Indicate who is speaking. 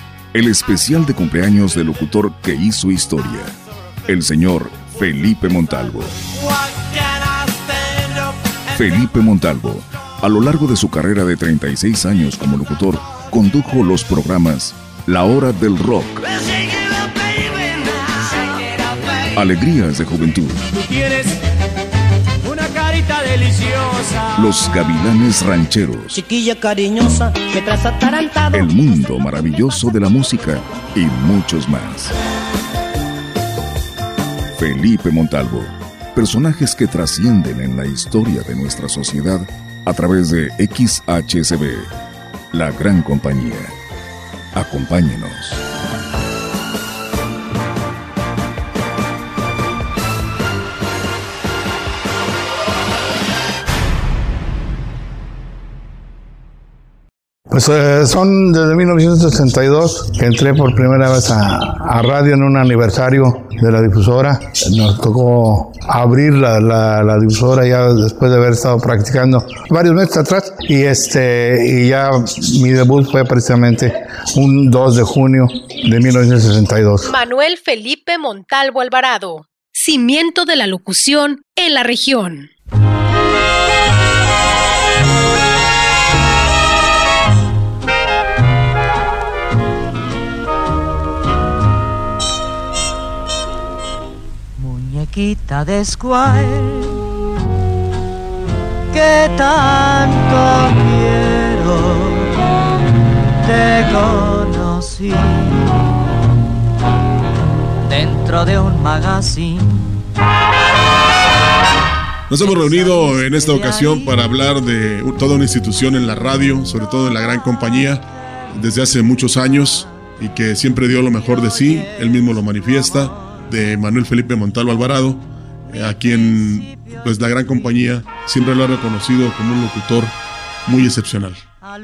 Speaker 1: el especial de cumpleaños del locutor que hizo historia, el señor Felipe Montalvo. Felipe Montalvo, a lo largo de su carrera de 36 años como locutor, condujo los programas La Hora del Rock, Alegrías de Juventud,
Speaker 2: deliciosa.
Speaker 1: Los Gavilanes Rancheros,
Speaker 3: Chiquilla cariñosa, me atarantado.
Speaker 1: El Mundo Maravilloso de la Música y muchos más. Felipe Montalvo, personajes que trascienden en la historia de nuestra sociedad a través de XHSB, la gran compañía. Acompáñenos.
Speaker 4: Pues eh, son desde 1962 que entré por primera vez a, radio en un aniversario de la difusora. Nos tocó abrir la, la, la, difusora ya después de haber estado practicando varios meses atrás y este y ya mi debut fue precisamente un 2 de junio de 1962.
Speaker 5: Manuel Felipe Montalvo Alvarado, cimiento de la locución en la región.
Speaker 6: Muñequita de Squire que tanto quiero te conocí. Dentro de un magazine.
Speaker 7: Nos hemos reunido en esta ocasión para hablar de toda una institución en la radio, sobre todo en la gran compañía, desde hace muchos años y que siempre dio lo mejor de sí, él mismo lo manifiesta de Manuel Felipe Montalvo Alvarado, a quien pues la gran compañía siempre lo ha reconocido como un locutor muy excepcional.